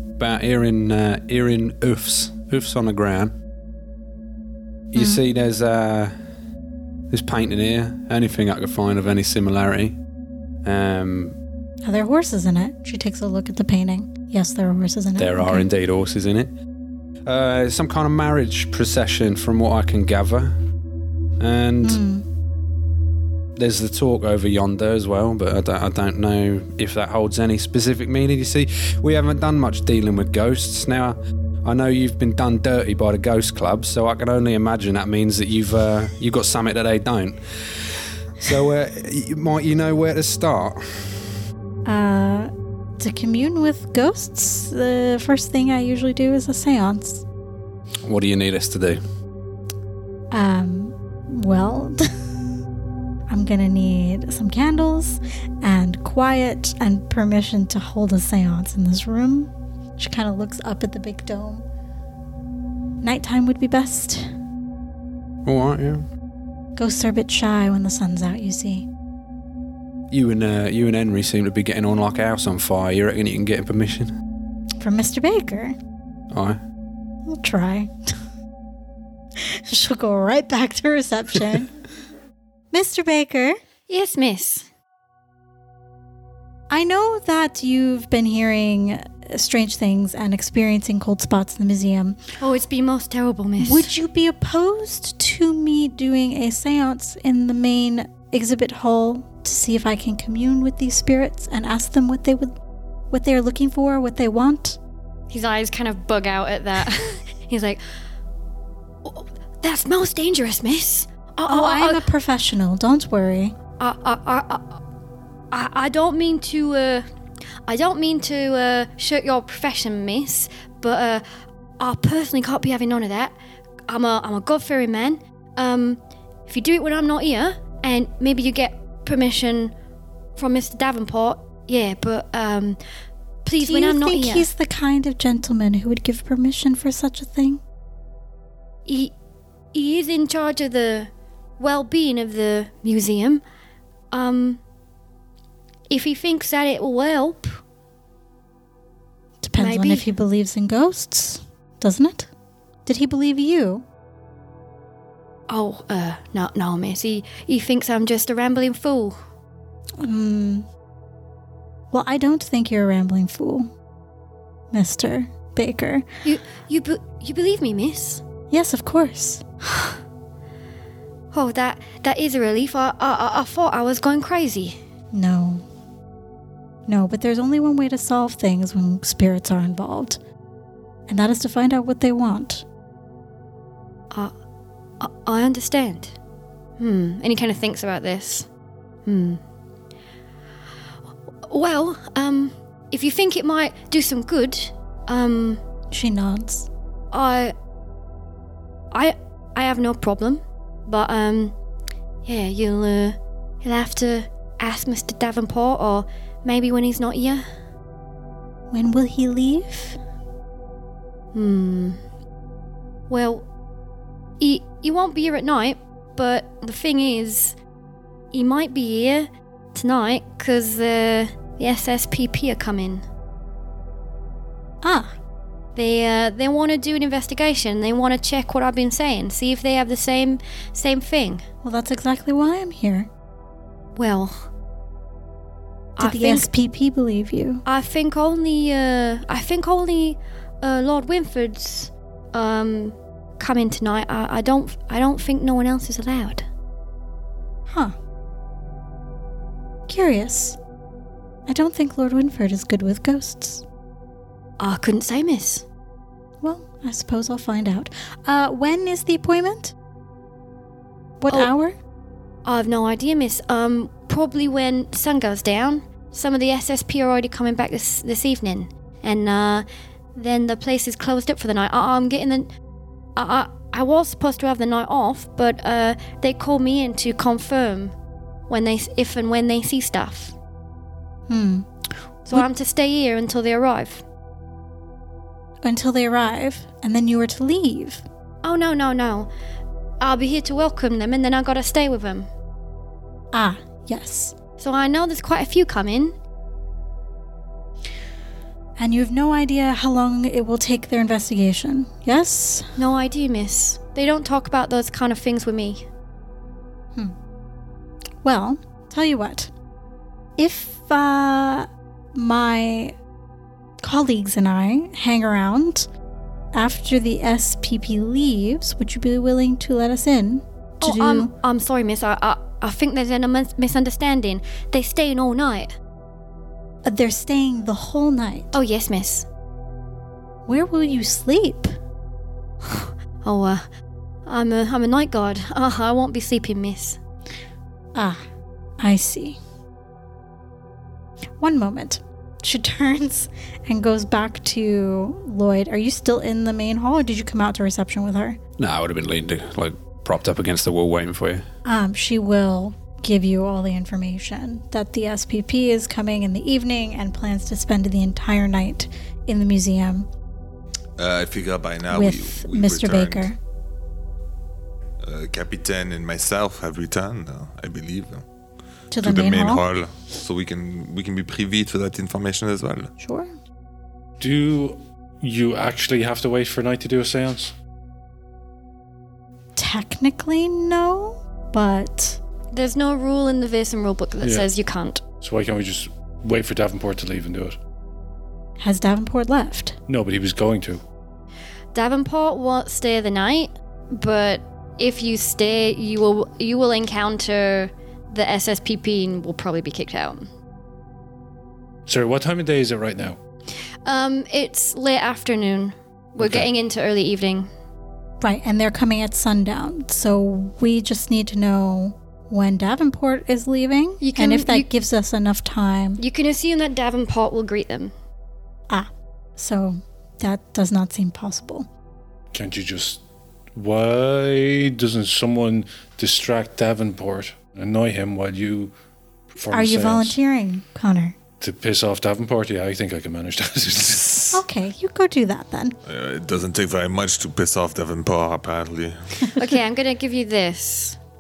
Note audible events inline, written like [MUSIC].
about hearing, uh, hearing oofs, oofs on the ground. You see, there's uh, this painting here. Anything I could find of any similarity. Um, Are there horses in it? She takes a look at the painting. Yes, there are horses in it. There are indeed horses in it. Uh, some kind of marriage procession, from what I can gather. And Hmm. there's the talk over yonder as well, but I don't, I don't know if that holds any specific meaning. You see, we haven't done much dealing with ghosts. Now, I know you've been done dirty by the ghost club, so I can only imagine that means that you've uh, you've got something that they don't. So, uh, might you know where to start? Uh, to commune with ghosts, the first thing I usually do is a séance. What do you need us to do? Um, well, [LAUGHS] I'm gonna need some candles and quiet and permission to hold a séance in this room. She kind of looks up at the big dome. Nighttime would be best. All right, yeah. Ghosts are a bit shy when the sun's out, you see. You and uh, you and Henry seem to be getting on like a house on fire. You reckon you can get permission? From Mr. Baker. Aye. We'll try. [LAUGHS] She'll go right back to reception. [LAUGHS] Mr. Baker, Yes, miss. I know that you've been hearing strange things and experiencing cold spots in the museum. Oh, it's been most terrible, miss. Would you be opposed to me doing a seance in the main exhibit hall to see if I can commune with these spirits and ask them what they would what they're looking for, what they want? His eyes kind of bug out at that. [LAUGHS] He's like, "Oh, "That's most dangerous, miss." Uh, oh, uh, I am uh, a professional, don't worry. I, I, I, I, I don't mean to, uh, I don't mean to uh, shirk your profession, miss, but uh, I personally can't be having none of that. I'm a, I'm a God-fearing man. Um, if you do it when I'm not here, and maybe you get permission from Mr. Davenport. Yeah, but um, please, Do when I'm not here. Do you think he's the kind of gentleman who would give permission for such a thing? he he is in charge of the well-being of the museum. Um, if he thinks that it will help, Depends on Maybe. if he believes in ghosts, doesn't it? Did he believe you? oh, uh, no, no, miss, he he thinks I'm just a rambling fool. Hmm. Well, I don't think you're a rambling fool, Mister Baker. You you be- you believe me, miss? Yes, of course. [SIGHS] Oh, that that is a relief. I, I- I thought I was going crazy. No. No, but there's only one way to solve things when spirits are involved, and that is to find out what they want. I, I, I understand. Hmm. And he kind of thinks about this. Hmm. Well, um, if you think it might do some good, um, She nods. I, I, I have no problem. But um, yeah, you'll uh, you'll have to ask Mr. Davenport, or maybe when he's not here. When will he leave? Hmm. Well, he he won't be here at night, but the thing is, he might be here tonight because uh, the SSPP are coming. Ah, They uh, they want to do an investigation. They want to check what I've been saying, see if they have the same same thing. well, that's exactly why I'm here. Well, Did I the think SPP believe you? I think only uh, I think only uh, Lord Winford's um coming tonight. I, I don't I don't think no one else is allowed. Huh. Curious. I don't think Lord Winford is good with ghosts. I couldn't say, miss. Well, I suppose I'll find out. Uh, when is the appointment? What Oh. hour? I've no idea, miss. Um, probably when sun goes down. Some of the SSP are already coming back this this evening, and uh, then the place is closed up for the night. I, I'm getting the. I, I I was supposed to have the night off, but uh, they called me in to confirm when they if and when they see stuff. Hmm. So What- I'm to stay here until they arrive. Until they arrive, and then you are to leave. Oh no no no! I'll be here to welcome them, and then I gotta stay with them. Ah, yes. So I know there's quite a few coming. And you have no idea how long it will take their investigation, yes? No idea, miss. They don't talk about those kind of things with me. Hmm. Well, tell you what. If uh, my colleagues and I hang around after the SPP leaves, would you be willing to let us in? To Oh, do... I'm, I'm sorry, miss. I, I, I think there's a mis- misunderstanding. They're staying all night. They're staying the whole night. Oh, yes, miss. Where will you sleep? [SIGHS] Oh, uh, I'm a, I'm a night guard. Uh, [LAUGHS] I won't be sleeping, miss. Ah, I see. One moment. She [LAUGHS] turns and goes back to Lloyd. Are you still in the main hall or did you come out to reception with her? No, I would have been leaned, like propped up against the wall waiting for you. Um, she will give you all the information that the SPP is coming in the evening and plans to spend the entire night in the museum Uh, I figure by now with we, we Mr. returned. Baker. Uh, Captain and myself have returned, uh, I believe, uh, To to the, main, hall. hall, so we can we can be privy to that information as well. Sure. Do you actually have to wait for a night to do a seance? Technically, no, but There's no rule in the Vaesen rulebook that Yeah. says you can't. So why can't we just wait for Davenport to leave and do it? has Davenport left? No, but he was going to. Davenport won't stay the night, but if you stay, you will you will encounter the SSPP and will probably be kicked out. Sorry, what time of day is it right now? Um, it's late afternoon. We're Okay. getting into early evening. Right, and they're coming at sundown. So we just need to know when Davenport is leaving. You can- and if that you- gives us enough time. You can assume that Davenport will greet them. Ah, so that does not seem possible. Can't you just. Why doesn't someone distract Davenport Annoy him while you perform Are you seance. volunteering, Connor? To piss off Davenport? Yeah, I think I can manage that. [LAUGHS] Okay, you go do that then. Uh, it doesn't take very much to piss off Davenport, apparently. [LAUGHS] okay, I'm gonna give you this.